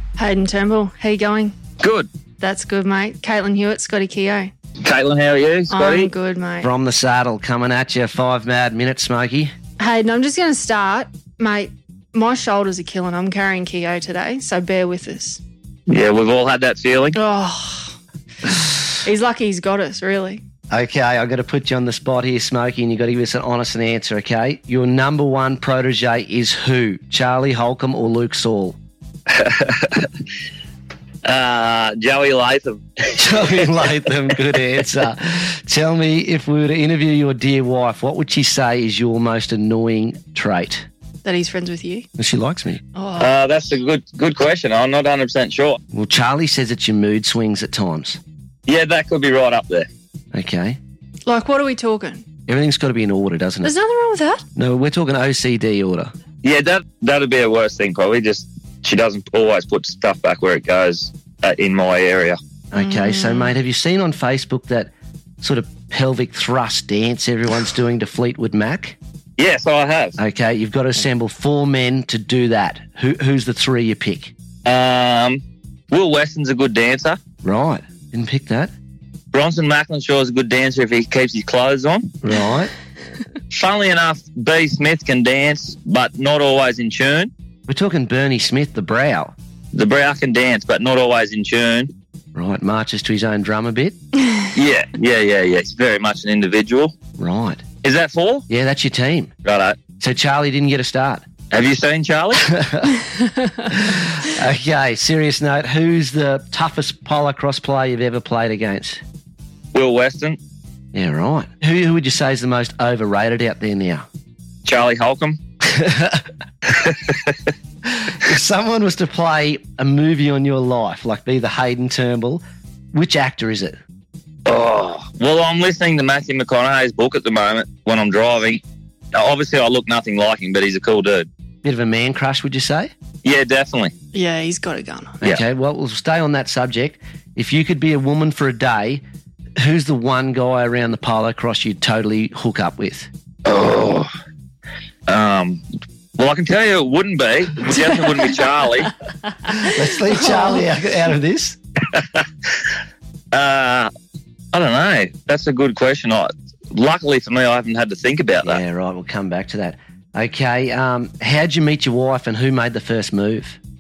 Hayden Turnbull, how you going? Good. That's good, mate. Caitlin Hewitt, Scotty Keogh. Caitlin, how are you? I'm Scotty? good, mate. From the saddle, coming at you. Five mad minutes, Smokey. Hayden, I'm just going to start, mate. My shoulders are killing. I'm carrying Keogh today, so bear with us. Yeah, we've all had that feeling. Oh, he's lucky he's got us, really. Okay, I've got to put you on the spot here, Smokey, and you've got to give us an honest answer, okay? Your number one protege is who? Charlie Holcomb or Luke Saul? Uh, Joey Latham. Joey Latham, good answer. Tell me, if we were to interview your dear wife, what would she say is your most annoying trait? That he's friends with you. Well, She likes me. Oh, Uh, that's a good good question. I'm not 100% sure. Well, Charlie says it's your mood swings at times. Yeah, that could be right up there. Okay. like what are we talking? Everything's got to be in order, doesn't There's it? nothing wrong with that. No, we're talking OCD order. Yeah, that that'd be a worse thing probably. Just she doesn't always put stuff back where it goes uh, in my area. Okay, so Mm. mate, have you seen on Facebook that sort of pelvic thrust dance everyone's doing to Fleetwood Mac? Yes, I have. Okay, you've got to assemble four men to do that. Who, who's the three you pick? Um, Will Weston's a good dancer. Right, didn't pick that. Bronson Macklinshaw's a good dancer if he keeps his clothes on. Right, Funnily enough, B. Smith can dance, but not always in tune. we're talking Bernie Smith, the brow. The Brow can dance, but not always in tune. Right, marches to his own drum a bit. Yeah, yeah, yeah, yeah. He's very much an individual. Right, Is that four? yeah, that's your team. Righto. So Charlie didn't get a start. Have you seen Charlie? okay, serious note. Who's the toughest polo cross player you've ever played against? Will Weston, Yeah, right. Who, who would you say is the most overrated out there now? Charlie Holcomb. if someone was to play a movie on your life, like be the Hayden Turnbull, which actor is it? Oh. Well, I'm listening to Matthew McConaughey's book at the moment when I'm driving. Now, obviously, I look nothing like him, but he's a cool dude. Bit of a man crush, would you say? Yeah, definitely. Yeah, he's got a gun. Yeah. Okay, well, we'll stay on that subject. If you could be a woman for a day, who's the one guy around the polo cross you'd totally hook up with? Oh. Um. Well, I can tell you it wouldn't be. It definitely wouldn't be Charlie. Let's leave Oh. Charlie out out of this. Uh, I don't know. That's a good question. I, luckily for me, I haven't had to think about that. Yeah, right, we'll come back to that. Okay, um, how'd you meet your wife and who made the first move?